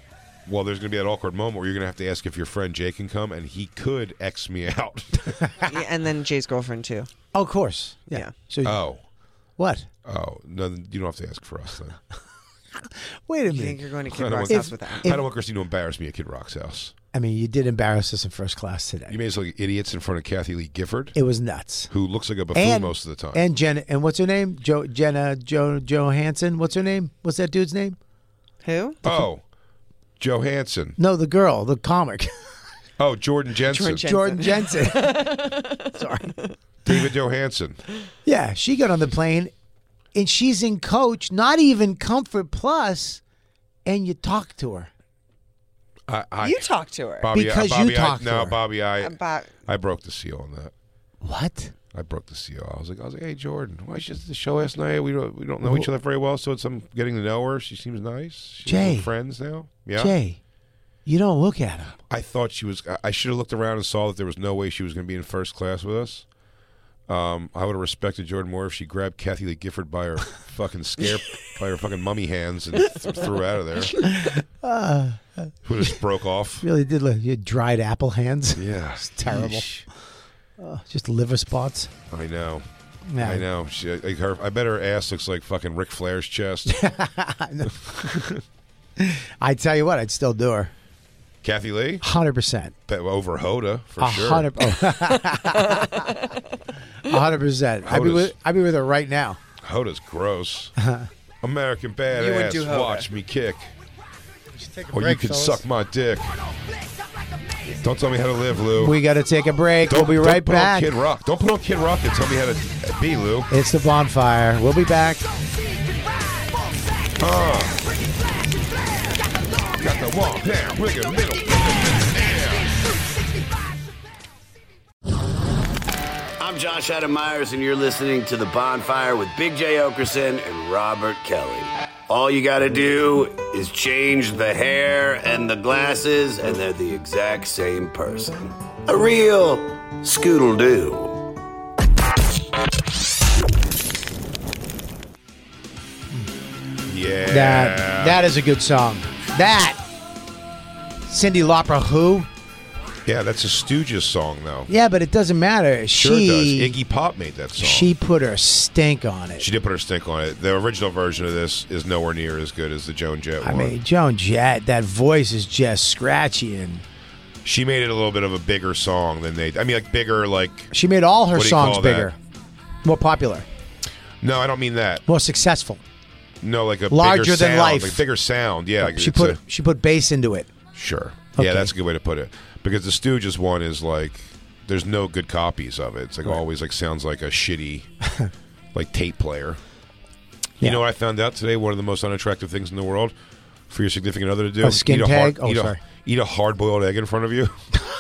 Well, there's going to be that awkward moment where you're going to have to ask if your friend Jay can come, and he could X me out. Yeah, and then Jay's girlfriend too. Oh, of course. Yeah. So oh. What? Oh, no, you don't have to ask for us then. Wait a You minute. think you're going to I Kid don't Rock's want- house without? I don't want Christine to embarrass me at Kid Rock's house. I mean, you did embarrass us in first class today. You made us look like idiots in front of Kathy Lee Gifford. It was nuts. Who looks like a buffoon and, most of the time. And Jenna and what's her name? Jo Jenna Jo Johansson. What's her name? What's that dude's name? Who? oh, Johansson. No, the girl, the comic. Oh, Jordan Jensen. Jordan Jensen. David Johansson. yeah, she got on the plane and she's in coach, not even comfort plus, and you talk to her. I, I, You talked to her. Bobby, Because I, you Bobby, talked I, to no, her. Um, Bobby, I, I'm back. I broke the seal on that. What? I broke the seal. I was like, I was like, hey Jordan, why should the show last night? We don't, we don't know each other very well, so it's I'm getting to know her. She seems nice. She's Jay. friends now. Yeah. Jay, you don't look at him. I thought she was. I- I should have looked around and saw that there was no way she was going to be in first class with us. Um, I would have respected Jordan more if she grabbed Kathy Lee Gifford by her fucking scare, by her fucking mummy hands and th- threw her out of there. Uh, Would have just broke off. really did look. You had dried apple hands. Yeah. It's terrible. Yeesh. Uh, just liver spots. I know. Yeah. I know. She, like her, I bet her ass looks like fucking Ric Flair's chest. I tell you what, I'd still do her. Kathy Lee, 100%. bet over Hoda for A sure. hundred- oh. A 100%. I'd be, Hoda's- with, I'd be with her right now. Hoda's gross. Uh-huh. American You would badass. do Hoda. Watch me kick. Take a Or break, you can fellas. suck my dick. Don't tell me how to live, Lou. We got to take a break. Don't- we'll be don't right put on back. Kid Rock. Don't put on Kid Rock and tell me how to uh, be, Lou. It's the bonfire. We'll be back. Uh. Got the walk down, wiggle, middle, wiggle, middle, yeah. I'm Josh Adam Myers, and you're listening to The Bonfire with Big J. Okerson and Robert Kelly. All you gotta do is change the hair and the glasses, and they're the exact same person. A real scoodle doo. Yeah. That that is a good song. That Cindy Lauper, who? Yeah, that's a Stooges song, though. Yeah, but it doesn't matter. Sure she does. Iggy Pop made that song. she put her stink on it. She did put her stink on it. The original version of this is nowhere near as good as the Joan Jett I one. mean, Joan Jett, that voice is just scratchy, and she made it a little bit of a bigger song than they. I mean, like bigger, like she made all her What do you songs call that? bigger, more popular, no, I don't mean that. more successful. No, like a Larger bigger than sound, life. like bigger sound. Yeah, like she it's put a- she put bass into it. Sure. Yeah, that's a good way to put it. Because the Stooges one is like there's no good copies of it. It's like always like sounds like a shitty like tape player. You know what I found out today? One of the most unattractive things in the world for your significant other to do A skin eat a tag? hard Oh, eat, sorry. A, eat a hard boiled egg in front of you.